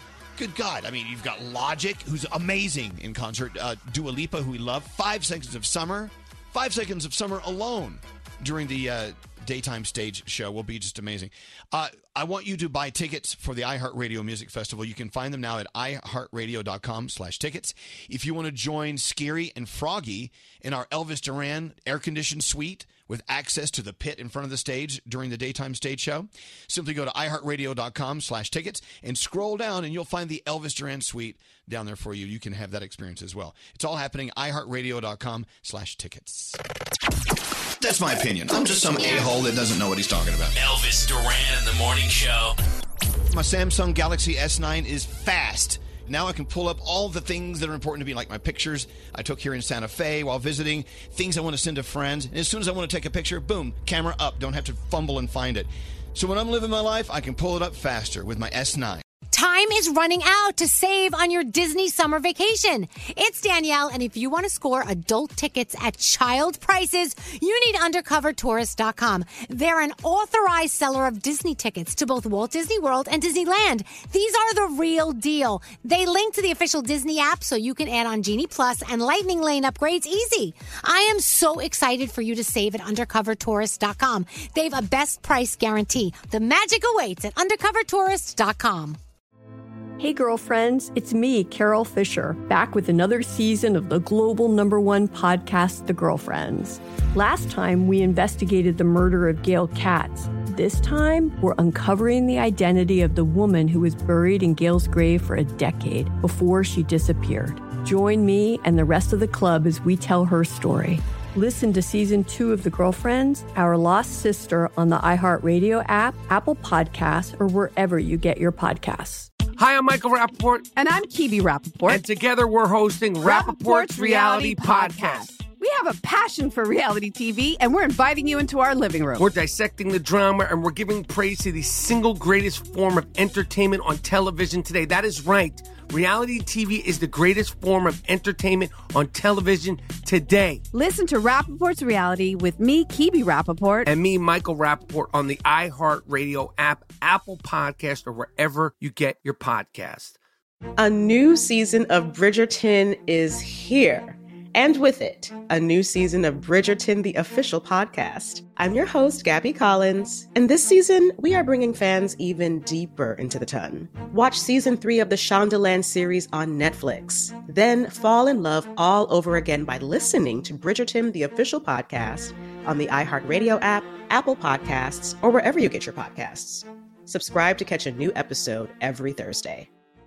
Good God. I mean, you've got Logic, who's amazing in concert, uh, Dua Lipa, who we love, Five Seconds of Summer. Five Seconds of Summer alone during the uh, daytime stage show will be just amazing. Uh, I want you to buy tickets for the iHeartRadio Music Festival. You can find them now at iHeartRadio.com slash tickets. If you want to join Scary and Froggy in our Elvis Duran air-conditioned suite, with access to the pit in front of the stage during the daytime stage show. Simply go to iHeartRadio.com slash tickets and scroll down and you'll find the Elvis Duran suite down there for you. You can have that experience as well. It's all happening iHeartRadio.com slash tickets. That's my opinion. I'm just some a-hole that doesn't know what he's talking about. Elvis Duran in the Morning Show. My Samsung Galaxy S9 is fast. Now I can pull up all the things that are important to me, like my pictures I took here in Santa Fe while visiting, things I want to send to friends. And as soon as I want to take a picture, boom, camera up. Don't have to fumble and find it. So when I'm living my life, I can pull it up faster with my S9. Time is running out to save on your Disney summer vacation. It's Danielle, and if you want to score adult tickets at child prices, you need UndercoverTourist.com. They're an authorized seller of Disney tickets to both Walt Disney World and Disneyland. These are the real deal. They link to the official Disney app so you can add on Genie Plus and Lightning Lane upgrades easy. I am so excited for you to save at UndercoverTourist.com. They have a best price guarantee. The magic awaits at UndercoverTourist.com. Hey, girlfriends, it's me, Carol Fisher, back with another season of the global number one podcast, The Girlfriends. Last time, we investigated the murder of Gail Katz. This time, we're uncovering the identity of the woman who was buried in Gail's grave for a decade before she disappeared. Join me and the rest of the club as we tell her story. Listen to season two of The Girlfriends, Our Lost Sister on the iHeartRadio app, Apple Podcasts, or wherever you get your podcasts. Hi, I'm Michael Rappaport. And I'm Kibi Rappaport. And together we're hosting Rappaport's Reality Podcast. We have a passion for reality TV, and we're inviting you into our living room. We're dissecting the drama and we're giving praise to the single greatest form of entertainment on television today. That is right. Reality TV is the greatest form of entertainment on television today. Listen to Rappaport's reality with me, Kibi Rappaport. And me, Michael Rappaport, on the iHeartRadio app, Apple Podcast, or wherever you get your podcast. A new season of Bridgerton is here. And with it, a new season of Bridgerton, the official podcast. I'm your host, Gabby Collins, and this season, we are bringing fans even deeper into the ton. Watch season three of the Shondaland series on Netflix. Then fall in love all over again by listening to Bridgerton, the official podcast, on the iHeartRadio app, Apple Podcasts, or wherever you get your podcasts. Subscribe to catch a new episode every Thursday.